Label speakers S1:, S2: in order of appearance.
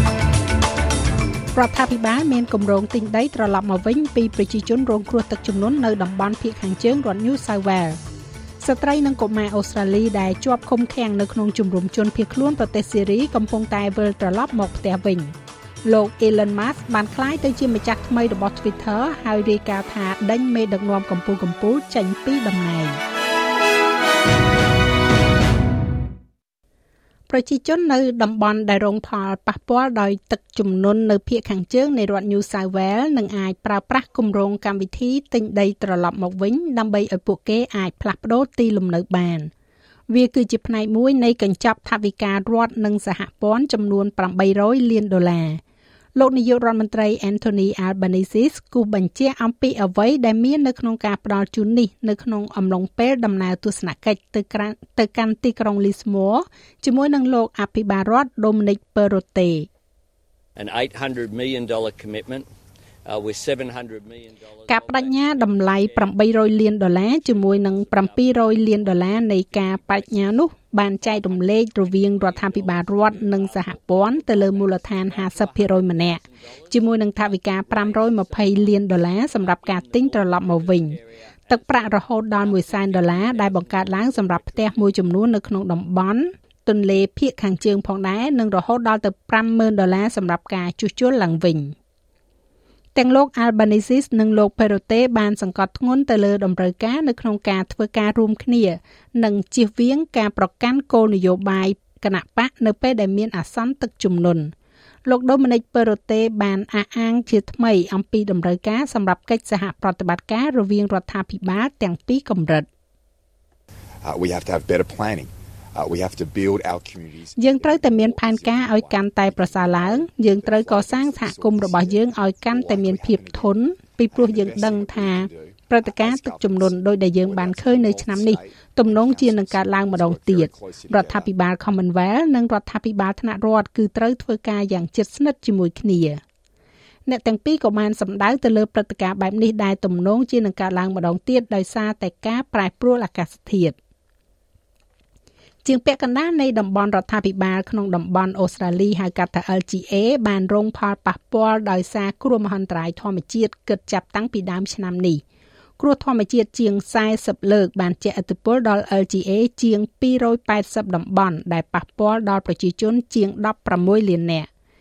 S1: រដ្ឋាភិបាលមានគម្រោងទិញដីត្រឡប់មកវិញពីប្រជាជនរងគ្រោះទឹកជំនន់នៅតំបន់ភៀកខាងជើងរដ្ឋ New South Wales ស្ត្រីនិងកុមារអូស្ត្រាលីដែលជាប់ឃុំឃាំងនៅក្នុងជំរំជនភៀសខ្លួនប្រទេសសេរីកំពុងតែវិលត្រឡប់មកផ្ទះវិញលោក Elon Musk បានក្លាយទៅជាម្ចាស់ថ្មីរបស់ Twitter ហើយរាយការណ៍ថាដេញមេដឹកនាំកម្ពុជាកម្ពុជាចេញពីតំណែង។ ប្រជាជននៅតំបន់ដែលរងផលប៉ះពាល់ដោយទឹកជំនន់នៅភូមិខាងជើងនៃរដ្ឋ New South Wales នឹងអាចប្រើប្រាស់គម្រោងកម្មវិធីទិញដីត្រឡប់មកវិញដើម្បីឲ្យពួកគេអាចផ្លាស់ប្តូរទីលំនៅបានវាគឺជាផ្នែកមួយនៃកញ្ចប់ថវិការដ្ឋនិងសហព័ន្ធចំនួន800លានដុល្លារ លោកនាយករដ្ឋមន្ត្រី Anthony Albanese គូសបញ្ជាក់អំពីអ្វីដែលមាននៅក្នុងការផ្ដល់ជូននេះនៅក្នុងអំឡុងពេលដំណើរទស្សនកិច្ចទៅទៅកាន់ទីក្រុង Lismore ជាមួយនឹងលោកអភិបាលរដ្ឋ Dominic Perrottet
S2: an 800 million dollar commitment
S1: ការបដិញ្ញាតម្លៃ800លានដុល្លារជាមួយនឹង700លានដុល្លារនៃការបដិញ្ញានោះបានចែករំលែករវាងរដ្ឋាភិបាលរដ្ឋនិងសហព័ន្ធទៅលើមូលដ្ឋាន50%ម្នាក់ជាមួយនឹងថវិកា520លានដុល្លារសម្រាប់ការទិញត្រឡប់មកវិញទឹកប្រាក់រហូតដល់1សែនដុល្លារដែលបង្កើតឡើងសម្រាប់ផ្ទះមួយចំនួននៅក្នុងតំបន់ទន្លេភៀកខាងជើងផងដែរនិងរហូតដល់ទៅ50000ដុល្លារសម្រាប់ការជួសជុលឡើងវិញ។ ទាំងលោក Albanese និងលោក Perote បានសង្កត់ធ្ងន់ទៅលើតម្រូវការនៅក្នុងការធ្វើការរួមគ្នា និងជៀសវាងការប្រកាន់គោលនយោបាយគណៈបកនៅពេលដែលមានអាសន្នទឹកជំនន់លោក Dominic Perote បានអះអាងជាថ្មីអំពីតម្រូវការសម្រាប់កិច្ចសហប្រតិបត្តិការរវាងរដ្ឋាភិបាលទាំងពីរកម្រិត
S3: Uh, we have to have better planning. We have to build our communities
S1: យើងត្រូវតែមានផែនការឲ្យកាន់តែប្រសើរឡើង យើងត្រូវកសាងសហគមន៍របស់យើងឲ្យកាន់តែមានភាពធន់ពីព្រោះយើងដឹងថាព្រឹត្តិការណ៍ទឹកជំនន់ដោយដែលយើងបានឃើញនៅឆ្នាំនេះទំនងជានឹងកើតឡើងម្ដងទៀតរដ្ឋាភិបាល Commonwealth និងរដ្ឋាភិបាលថ្នាក់រដ្ឋគឺត្រូវធ្វើការយ៉ាងជិតស្និទ្ធជាមួយគ្នាអ្នកទាំងពីរក៏បានសម្ដៅទៅលើព្រឹត្តិការណ៍បែបនេះដែលទំនងជានឹងកើតឡើងម្ដងទៀតដោយសារតែការប្រែប្រួលអាកាសធាតុ ជាងពាក់កណ្ដាលនៃតំបន់រដ្ឋាភិបាលក្នុងតំបន់អូស្ត្រាលីហៅកាត់ថា LGA បានរងផលប៉ះពាល់ដោយសារគ្រោះមហន្តរាយធម្មជាតិគិតចាប់តាំងពីដើមឆ្នាំនេះគ្រោះធម្មជាតិជាង40លើកបានជះឥទ្ធិពលដល់ LGA ជាង280តំបន់ដែលប៉ះពាល់ដល់ប្រជាជនជាង16លាននាក់